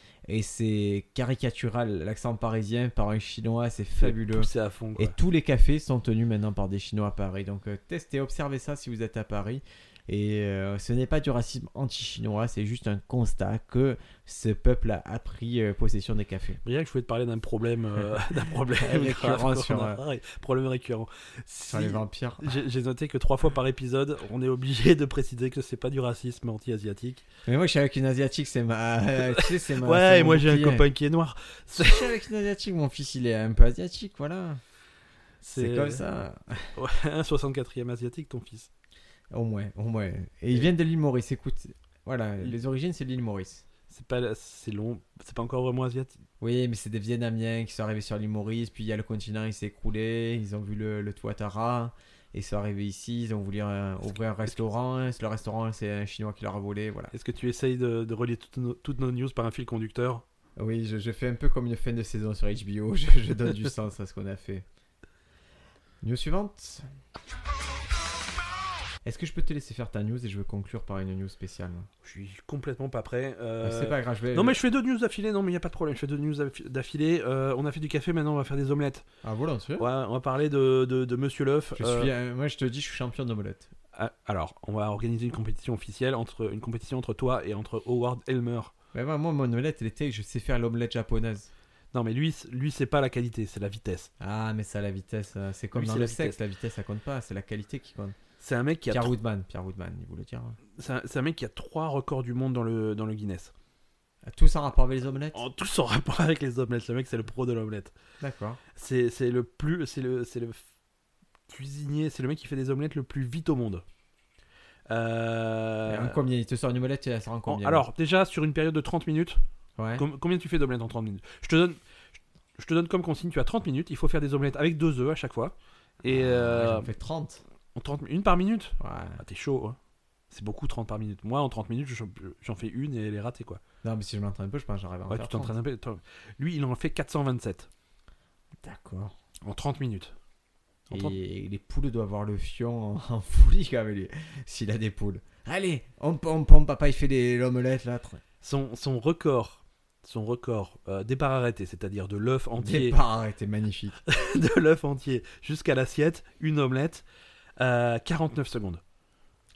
Et c'est caricatural, l'accent parisien par un Chinois, c'est fabuleux. Poussé à fond. quoi. Et tous les cafés sont tenus maintenant par des Chinois à Paris. Donc euh, testez, observez ça si vous êtes à Paris. Et euh, ce n'est pas du racisme anti-chinois, c'est juste un constat que ce peuple a, a pris euh, possession des cafés. Briac, je voulais te parler d'un problème, euh, d'un problème Récurrent grave qu'on sur, a. Ouais, problème récurrent. Si- Sur les vampires. J'ai j'ai noté que trois fois par épisode, on est obligé de préciser que c'est pas du racisme anti-asiatique. Mais moi je suis avec une asiatique, c'est ma... euh, tu sais, c'est ma- ouais, c'est et mon moi j'ai un bouclier. copain qui est noir. C'est- Je suis avec une asiatique, mon fils il est un peu asiatique, voilà. C'est comme ça. Ouais, un 64e asiatique, ton fils. Au moins, au moins. Et ils viennent de l'île Maurice, écoute. Voilà, les origines c'est l'île Maurice. C'est pas, c'est long, c'est pas encore vraiment asiatique. Oui, mais c'est des Vietnamiens qui sont arrivés sur l'île Maurice, puis il y a le continent, il s'est écroulé, ils ont vu le, le Tuatara, et ils sont arrivés ici, ils ont voulu euh, ouvrir un restaurant, hein, le restaurant c'est un Chinois qui leur a volé, voilà. Est-ce que tu essayes de, de relier toutes nos, toutes nos news par un fil conducteur Oui, je, je fais un peu comme une fin de saison sur HBO, je, je donne du sens à ce qu'on a fait. News suivante Est-ce que je peux te laisser faire ta news et je veux conclure par une news spéciale moi Je suis complètement pas prêt. euh, C'est pas grave, je vais... Non mais je fais deux news d'affilée, non mais y a pas de problème, je fais deux news d'affi- d'affilée. Euh, on a fait du café, maintenant on va faire des omelettes. Ah, volontiers Ouais, on va parler de, de, de Monsieur Lœuf. je Euh, suis, euh, Moi je te dis, je suis champion d'omelette. ah, alors, on va organiser une compétition officielle entre une compétition entre toi et entre Howard Elmer. Mais moi, moi, mon omelette, elle était, je sais faire l'omelette japonaise. Non, mais lui, c- lui c'est pas la qualité, c'est la vitesse. Ah, mais ça, la vitesse, euh, c'est comme Oui, dans c'est le la sexe, la vitesse ça compte pas, c'est la qualité qui compte. C'est un mec qui a Pierre tro- Woodman, Pierre Woodman, il vous le dire. hein. c'est un, c'est un mec qui a trois records du monde dans le dans le Guinness. Tous en rapport avec les omelettes En tout son rapport avec les omelettes, le mec c'est le pro de l'omelette. D'accord. C'est c'est le plus c'est le c'est le f- cuisinier, c'est le mec qui fait des omelettes le plus vite au monde. Euh, En combien Il te sort une omelette, tu la sors en en- combien alors déjà sur une période de 30 minutes, Ouais. Com- combien tu fais d'omelettes en 30 minutes Je te donne je te donne comme consigne, tu as 30 minutes, il faut faire des omelettes avec deux œufs à chaque fois. Et euh, Ah, J'en fais 30. en 30 une par minute Ouais. Ah, t'es chaud, hein. C'est beaucoup 30 par minute. Moi, en 30 minutes, je- j'en fais une et elle est ratée, quoi. Non, mais si je m'entraîne un peu, je pense que j'arrive à en Ouais, faire tu t'entraînes un peu. Attends. Lui, il en fait 427 30. D'accord. en 30 minutes. En 30 Et les poules doivent avoir le fion en, en folie quand même, lui, s'il a des poules. Allez, on pompe, pompe, papa, il fait les- l'omelette là. tr- Son, son record, son record, euh, départ arrêté, c'est-à-dire de l'œuf entier, Départ arrêté, magnifique. de l'œuf entier jusqu'à l'assiette, une omelette, euh, 49 secondes.